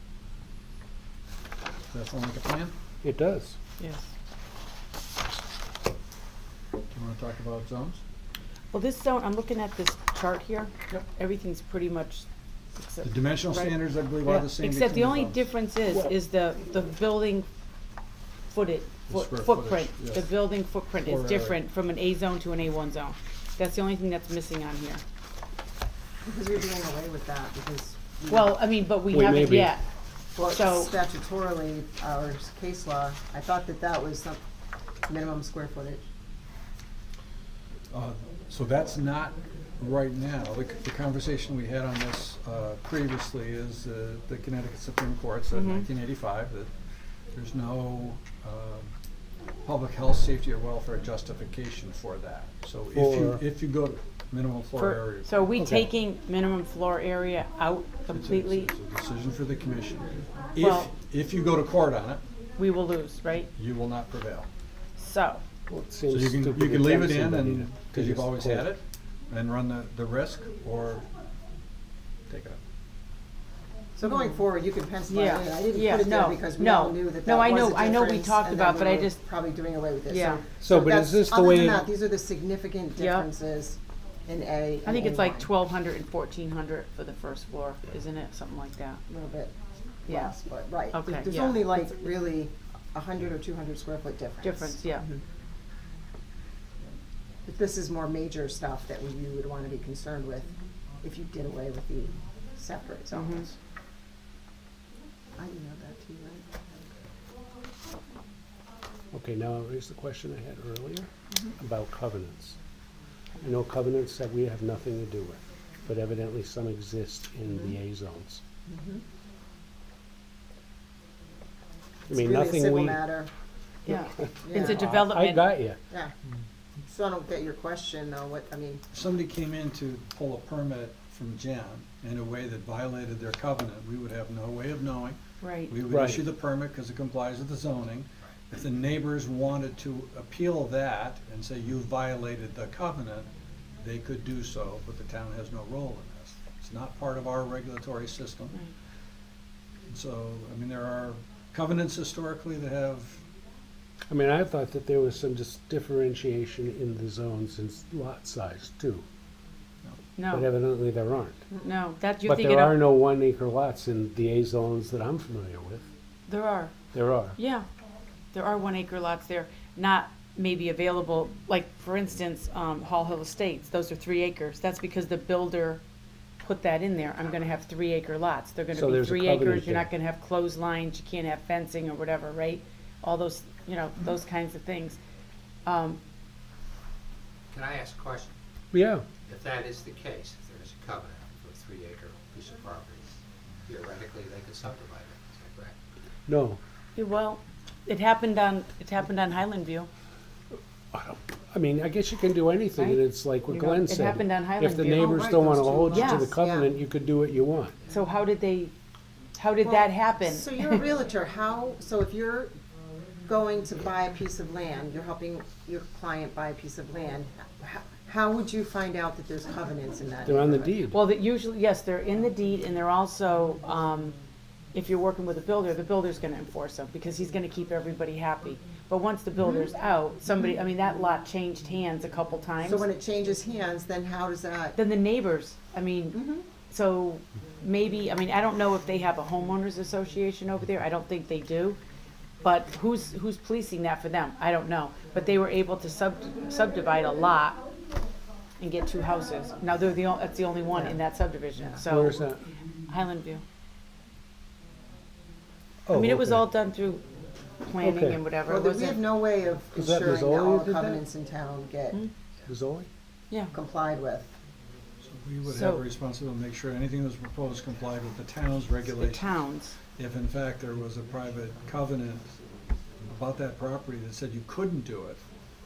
Does that sound like a plan? It does. Yes. Do you wanna talk about zones? Well, this zone, I'm looking at this chart here. Yep. Everything's pretty much, except. The dimensional Right. standards, I believe, are Yeah, the same Except the between only zones. difference is, Well- is the, the building footed, The foot- square footage, footprint. yes. The building footprint Floor is area. different from an A zone to an A one zone. That's the only thing that's missing on here. Because we're doing away with that, because. we- Mm. Well, I mean, but we Wait, haven't maybe. yet. Well, so- statutorily, our case law, I thought that that was some minimum square footage. Uh, So that's not right now. The c- the conversation we had on this uh, previously is uh, the Connecticut Supreme Court said in Mhm. 1985 that there's no um, public health, safety, or welfare justification for that. So if you, For- if you go to minimum floor For- area. So are we Okay. taking minimum floor area out it's a- completely? It's a decision for the commission. If, Well- if you go to court on it, We will lose, right? you will not prevail. So, Well, it So seems you can, stupid you to can leave tell it in somebody and, to because you've just always quit. had it, and run the, the risk or take it up. So going forward, you can pencil Mm. Yeah, that in. I didn't yeah, put it there no, because we no. all knew that that No, I was a know- I know we difference, talked and about, that but we I were just- Probably doing away with it, so. Yeah. So, but that's- is this the other than way- that, these are the significant Yeah. differences in A I think and it's like A1, twelve hundred and fourteen hundred for the first floor, isn't it? Something like that. A little bit Yeah. less, but, right. Okay, There's yeah. only like really a hundred or two hundred square foot difference. Difference, yeah. But this is more major stuff that we- you would want to be concerned with if you did away with the separate Mm-hmm. zones. I emailed that to you, right? Okay, now here's the question I had earlier Mm-hmm. about covenants. I know covenants that we have nothing to do with, but evidently some exist in the Mm-hmm. A zones. I It's mean, really a nothing civil we. matter. Yeah. Yeah. It's a I development. got you. Yeah. So I don't get your question though, what, I mean, somebody came in to pull a permit from Jen in a way that violated their covenant, we would have no way of knowing. Right. We would Right. issue the permit because it complies with the zoning. If the neighbors wanted to appeal that and say you violated the covenant, they could do so, but the town has no role in this. It's not part of our regulatory system. Right. And So, I mean, there are covenants historically that have, I mean, I thought that there was some dis- differentiation in the zones and s- lot size too, but No, evidently there aren't. no, that, you're But thinking there are of, no one acre lots in the A zones that I'm familiar with. there are, There are. yeah. There are one acre lots there, not maybe available, like, for instance, um, Hall Hill Estates, those are three acres. That's because the builder put that in there, I'm gonna have three acre lots. They're So gonna be there's a three covenant acres, you're not there. gonna have closed lines, you can't have fencing or whatever, right? All those, you know, those kinds of things. Um, Can I ask a question? Yeah, If that is the case, if there is a covenant for a three acre piece of property, theoretically, they could subdivide it, is that correct? no. yeah, well, it happened on, it happened on Highland View. I mean, I guess you can do anything, and Right. it's like what You know, Glenn it said. happened on Highland If the View. Oh, neighbors right, don't want to those two hold you to lots. the Yes, covenant, you could do what you want. So how did they, how did Well, that happen? So you're a realtor, how, so if you're going to buy a piece of land, you're helping your client buy a piece of land, how, how would you find out that there's covenants in that? They're on the neighborhood? deed. Well, that usually, yes, they're in the deed and they're also, um, if you're working with a builder, the builder's gonna enforce them because he's gonna keep everybody happy. But once the builder's out, somebody, I mean, that lot changed hands a couple times. Mm-hmm. So when it changes hands, then how does that, Then the neighbors, I Mm-hmm. mean, so maybe, I mean, I don't know if they have a homeowners association over there. I don't think they do. But who's, who's policing that for them? I don't know. But they were able to sub, subdivide a lot and get two houses. Now, they're the, on- that's the only one in that subdivision, so. Where's that? Highland View. I Oh, mean, it was okay. all done through planning Okay. and whatever, well, it that we have wasn't, no way of Is that ensuring that Mazzoli all that did that? covenants in town get Mazzoli? yeah. complied with. we would have So- a responsibility to make sure anything that was proposed complied with the town's The regulations. towns, if in fact there was a private covenant about that property that said you couldn't do it,